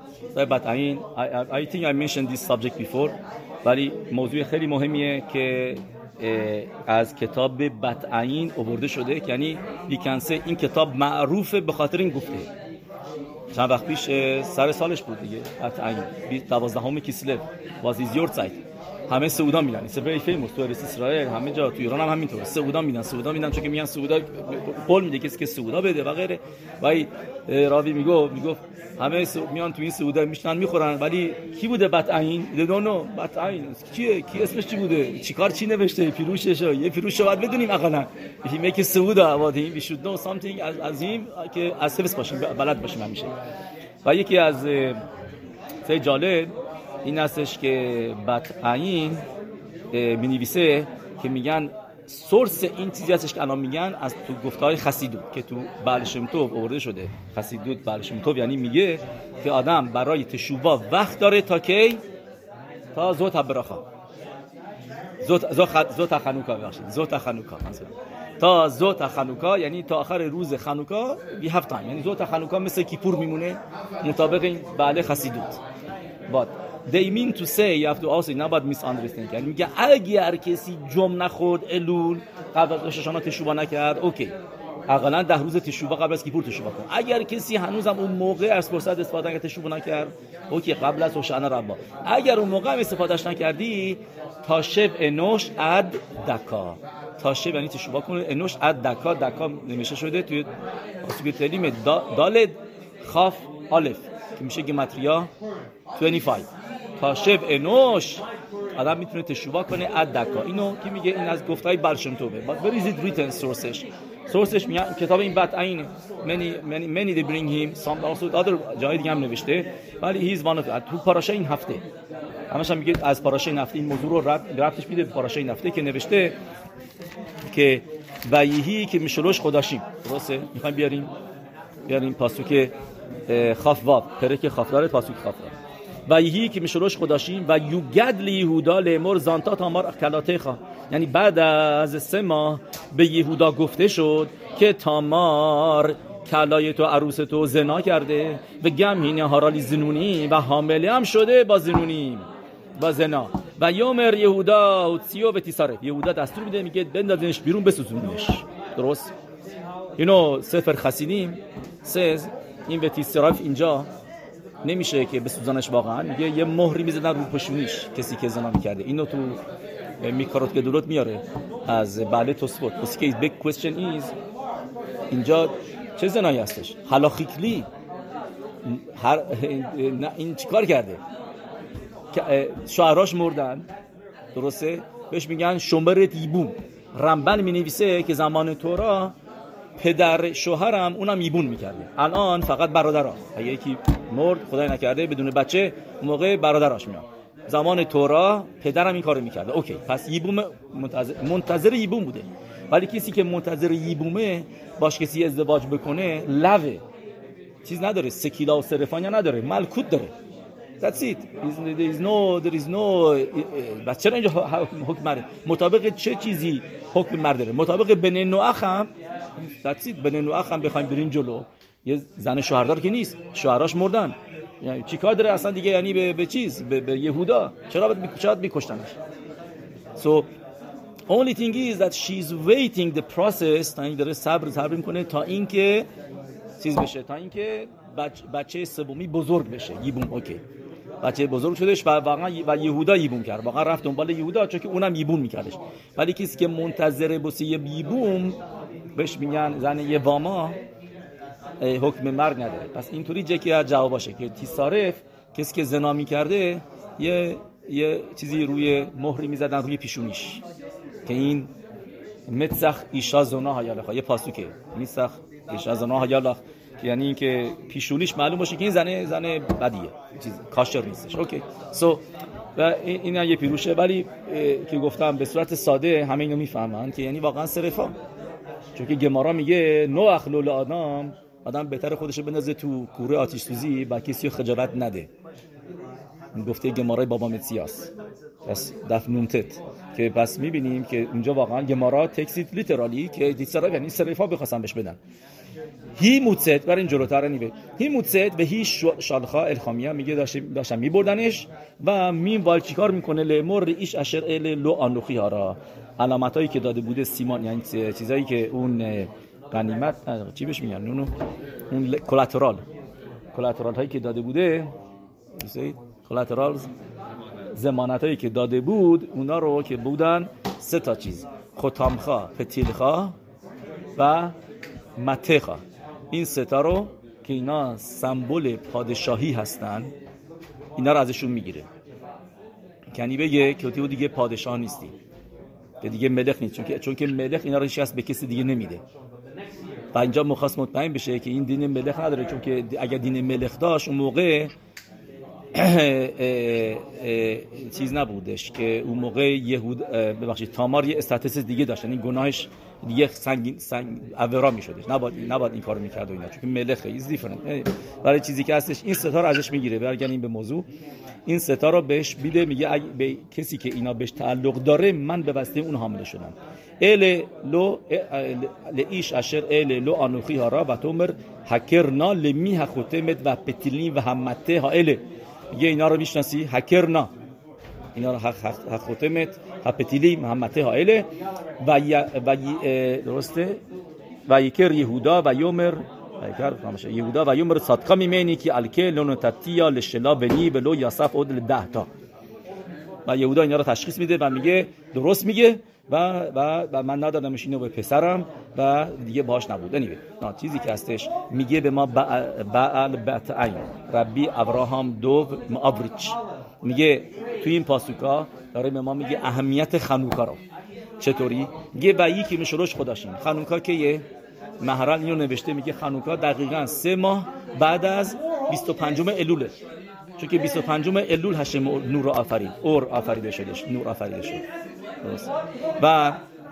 بطعین I, I think I mentioned this subject before ولی موضوع خیلی مهمیه که از کتاب بطعین آورده شده یعنی بیکنسه این کتاب معروفه به خاطر این گفته. چند وقت پیش سر سالش بود دیگه بطعین دوازدهم کیسلو was is your site همه سعودا میدن. It's very famous تو اسرائیل همه جا تو ایران هم همینطوره. سعودا میدن سعودا میدن چون که میگن سعودا قول میده کسی که سعودا بده و غیره. و راوی میگو می‌گفت همه میان تو این سعودا میشنن می‌خورن. ولی کی بوده بطعین دو نو بطعین کیه؟ کی اسمش چی بوده؟ چیکار چی نوشته؟ پیروشش یه پیروش باید بدونیم اقلا. He make سعودا about him we should know از از که از حفظ باشیم بلد باشیم همیشه. و یکی از خیلی جالب این هستش که بطعین می نویسه که میگن سورس این چیزی هستش که الان میگن از تو گفته های خسیدوت که تو بلشمتوب آورده شده. خسیدوت بلشمتوب یعنی میگه که آدم برای تشوبا وقت داره تا کی؟ تا زوت براخا زوت زوت زوت خنوکا ببخشید. زوت خنوکا تا زوت خنوکا یعنی تا آخر روز خنوکا بی هفت یعنی زوت خنوکا مثل کیپور میمونه مطابق این بله خسیدوت باد they mean to say you have to also نباید misunderstand یعنی میگه اگر کسی جم نخورد الول قبل از ششانا تشوبا نکرد اوکی. اقلا ده روز تشوبا قبل از کیپور تشوبا کن اگر کسی هنوزم اون موقع از فرصت استفاده نکرد تشوبا نکرد اوکی قبل از هوشعنا ربا. اگر اون موقع هم استفادهش نکردی تا شب انوش اد دکا. تا شب یعنی تشوبا کنه انوش اد دکا. دکا نمیشه شده توی آسیب تلیم دال خاف آلف. که میشه گمتریا 25 تا شب انوش آدم می‌تونه تشوبا کنه اد دکا. اینو که میگه؟ این از گفتای برشم توبه بریزید ریتن سورسش سورسش میگن کتاب این بد عینه many many many they bring him some also other جای دیگه هم نوشته. ولی he's one of تو پاراشه این هفته. همش هم میگه از پاراشه این هفته. این موضوع رو رد رفتش میده پاراشه این هفته که نوشته که ویهی که میشلوش خداشیم درسته؟ می‌خوایم بیاریم بیاریم پاسوک خاف داره و یهی که میشروش خداشیم و یوگد لیهودا لمر زانتا تامار کلاتخا یعنی بعد از سه ماه به یهودا گفته شد که تامار کلای تو عروس تو زنا کرده. و گم هارالی زنونی و حامله هم شده با زنونی با زنا. و یومر یهودا و تیو و تیساره. یهودا دستور میده میگه بندازنش بیرون بسوزونش درست؟ اینو سفر خسیدیم سز این به تیسراف اینجا نمیشه که بسوزانش واقعا. میگه یه مهری می‌زدن رو پشونیش کسی که زنا می‌کرده. اینو تو میکاروت گدولوت میاره از بله توسفوت پس که بیگ کوشن ایز اینجا چه زنایی هستش؟ حلاخیکلی هر این چیکار کرده؟ شعراش مردن. درسته؟ بهش میگن شمبر دیبون رمبن می نویسه که زمان تورا پدر شوهرم اونم میبون می‌کرده. الان فقط برادرها اگه یکی مرد خدای نکرده بدون بچه اون موقع برادراش میاد. زمان تورا پدرم این کارو می‌کرده. اوکی پس یبوم منتظر, منتظر یبوم بوده. ولی کسی که منتظر یبومه باش کسی ازدواج بکنه لوه. چیز نداره سکیلا و سرفانیا نداره ملکوت داره. That's it. There is no, there is no بس چرا اینجا حکم مرد مطابق چه چیزی حکم مرد داره مطابق بن نوح هم That's it. بن نوح هم بخوایم بریم جلو. یه زن شوهردار که نیست. شوهراش مردن. یعنی چیکار داره اصلا دیگه؟ یعنی به, به چیز؟ به, به یهودا. چرا باید شاید میکشتنش so only thing is that she's waiting the process تا این داره صبر صبر می‌کنه تا اینکه چیز بشه. تا اینکه بچ، بچه سومی بزرگ بشه. یبوم اوکی بچه بزرگ شدش و واقعا و یهودا یبوم کرد. واقعا رفت دنبال یهودا چون که اونم یبوم میکردش. ولی کسی که منتظر بوسی یبوم بهش میگن زن یه واما حکم مرگ نداره. پس اینطوری جکی از جواب باشه که تیسارف کسی که زنا می‌کرده یه یه چیزی روی مهری می‌زدن روی پیشونیش. که این متسخ ایشا زنا هایالخ یه پاسوکه. متسخ ایشا زنا هایالخ یعنی اینکه پیشونیش معلوم باشه که این زنه زنه بدیه. چیز کاشر نیستش. اوکی سو و این یه پیروشه. ولی که گفتم به صورت ساده همه اینو می‌فهمن که یعنی واقعا صرفا چون که گمارا میگه نو اخلول آدم. آدم بهتر خودش بندازه تو کوره آتیش سوزی با کسی خجالت نده. گفته گمارای بابا متسیاس پس دفنونتت که پس می‌بینیم که اونجا واقعا گمارا تکسیت لیترالی که دیسرا یعنی سرفا بخواستن بهش بدن. هی موتسد برای این جلوتر نیوه هی موتسد و هی شالخا الخامیا میگه داشتن میبردنش و مین وال چیکار می‌کنه؟ لمر ایش اشر ال لو آنوخی ها را. علامت هایی که داده بوده سیمان یعنی چیزایی که اون غنیمت چی بهش میگن؟ اون اون کلاترال کلاترال. هایی که داده بوده کلاترال زمانت هایی که داده بود اونا رو که بودن سه تا چیز. ختامخا فتیلخا و متخا این ستا رو که اینا سمبل پادشاهی هستن اینا رو ازشون می‌گیره. کنی بگه که تو دیگه پادشاه نیستی. که دیگه ملک نیست. چون که چون که ملک اینا رو هیچ به کسی دیگه نمیده. و اینجا مخواست مطمئن بشه که این دین ملک نداره. چون که اگر دین ملک داشت اون موقع چیز نبودش که اون موقع یهود ببخشید تامار یه استاتس دیگه داشت. یعنی گناهش دیگه سنگین سنگ اورا میشدش. نباید نباید این کارو می‌کرد و اینا. چون ملخه ایز دیفرنت برای چیزی که هستش این ستا رو ازش می‌گیره. برگردیم به موضوع. این ستا رو بهش بیده میگه به کسی که اینا بهش تعلق داره من به واسطه اون حامله شدم. ال لو لیش اشر ال لو انوخی ها را و تومر حکرنا لمی ختمت و پتیلی و همته ها. ال میگه اینا رو می‌شناسی؟ حکرنا اینا رو حق هپتیلی و درسته؟ و یکر یهودا و یومر یهودا و یومر صدقه میمینی که الکه لونو تتیا لشلا بنی بلو یاسف اود ده تا. و یهودا اینا رو تشخیص میده و میگه درست میگه و و, و من ندادمش اینو به پسرم و دیگه باش نبود. Anyway. نه چیزی که هستش میگه به ما بعل بتعین ربی ابراهام دو معبرچ میگه توی این پاسوکا داره به ما میگه اهمیت خنوکا رو. چطوری؟ میگه و یکی مشروش خداشیم خنوکا که یه مهران اینو نوشته میگه خنوکا دقیقا سه ماه بعد از 25 الوله. چون که 25 الول هشم نور آفرید اور آفریده شدش. نور آفریده شد. و